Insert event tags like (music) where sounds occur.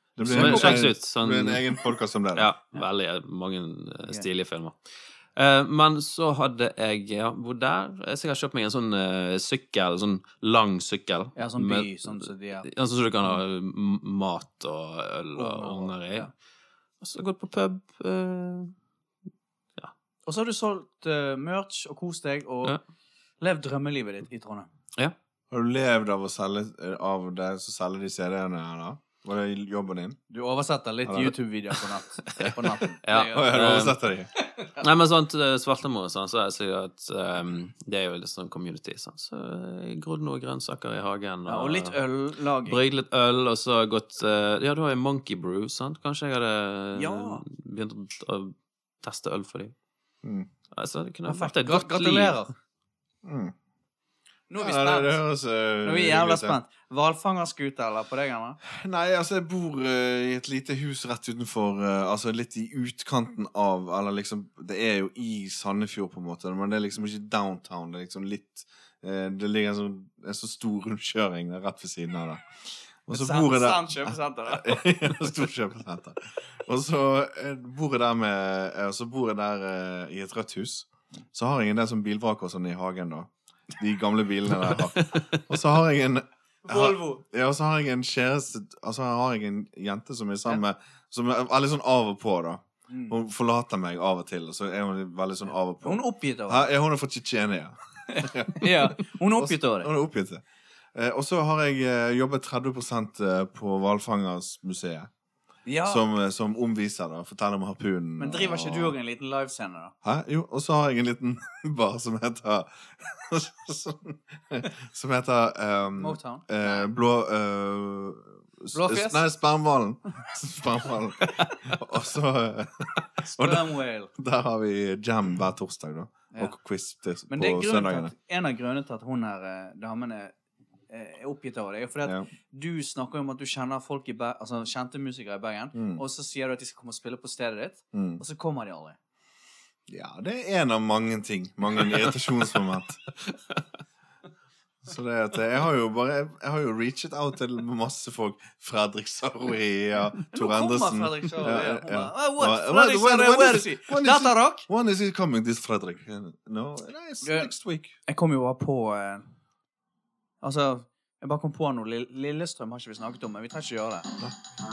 Det som en- er- sjekk ut, sånn- det blir en egen podkast om det. Ja, veldig eh, mange eh, stilige filmer. Eh, men så hadde jeg ja, bodd der. Jeg sikkert kjøpt meg en sånn eh, sykkel, sånn lang sykkel. Ja, sånn by, med- sånn som de er. Ja, sånn som du kan ha eh, m- mat og øl og Unger og- unger i. ja. Og så gått på pub. eh, Og så har du solgt eh, merch og kost deg og Ja. levd drømmelivet ditt i Trondheim. Har du levd av å selge eh, av de som selger de CD-ene her, da? Var det jobben din? Du oversetter litt Ja, det- YouTube-videoer på, natt, eh, på (laughs) natten. Ja. Å ja, du Eh, oversetter de? Nei, men sånt eh, Svartemo og sånn, så er det sikkert at eh, Det er jo litt sånn community, sånn. Så jeg grodde noen grønnsaker i hagen. Ja, og litt øllaging. Brygget litt øl, og så gått eh, Ja, du har jo Monkey Brew, sant? Kanskje jeg hadde eh, Ja. begynt å teste øl for dem? Mm. Altså, det kunne vært Perfekt. et Grat- godt liv. Gratulerer. Mm. Nå er vi Ja, nei, det spent. høres, eh, Nå er vi hyggelig jævla ut, ja. spent. Hvalfangerskute, eller? På deg, eller? Nei, altså, jeg bor eh, i et lite hus rett utenfor eh, Altså litt i utkanten av Eller liksom Det er jo i Sandefjord, på en måte, men det er liksom ikke downtown. Det er liksom litt eh, Det ligger en sånn, en sånn stor rundkjøring der rett ved siden av det. Og så bor jeg der Sand (laughs) kjøpesenter. da. Stort kjøpesenter. Og så eh, bor jeg der, med, eh, så bor jeg der eh, i et rødt hus. Så har jeg en del sånn bilvrak og sånn i hagen, da. De gamle bilene der. jeg (laughs) har. Og så har jeg en jeg har- Volvo. ja, og så har jeg en kjæreste Altså jeg har jeg en jente som er sammen med Som er veldig sånn av og på, da. Mm. Hun forlater meg av og til, og så er hun veldig sånn av og på. Hun er oppgitt over det. Her, ja, hun er fra Tsjetsjenia. Ja, hun er oppgitt over det. Hun er oppgitt. det. Eh, og så har jeg eh, jobbet 30 på Hvalfangersmuseet, Ja, som, eh, som omviser da, forteller om harpunen. men driver ikke du òg en liten livescene, da? Hæ? Jo, og så har jeg en liten (laughs) bar som heter (laughs) Som, som heter ehm, Motown? Eh, blå eh, s- Blåfjes? Nei, spermhvalen. (laughs) Spermhvalen. og så eh, og da- Sperm whale. Der har vi jam hver torsdag, da. Ja. Og quiz til, på Men det er grunnen søndagene. til at, en av grunnene til at hun her eh, damen er, eh, er oppgitt over det, er jo fordi at Ja. du snakker jo om at du kjenner folk i Ber altså, kjente musikere i Bergen, Mm. og så sier du at de skal komme og spille på stedet ditt, Mm. og så kommer de aldri. ja, det er en av mange ting. Mange irritasjonsmoment. Så det at jeg har jo bare Jeg har jo reachet out til masse folk. Fredrik Sarri og Nå Tor kommer Endresen. Fredrik Sjøen. Ja, ja, Hun ja. bare, "Ah, what? Hva- Fredrik when- when- Sjøen, when is where is he? it- when is it- Data rock? When is he coming, this Fredrik? No, it's Ja. next week. Jeg kom jo bare på eh, Altså, jeg bare kom på noe. Lill- Lillestrøm har ikke vi snakket om, men vi trenger ikke gjøre det.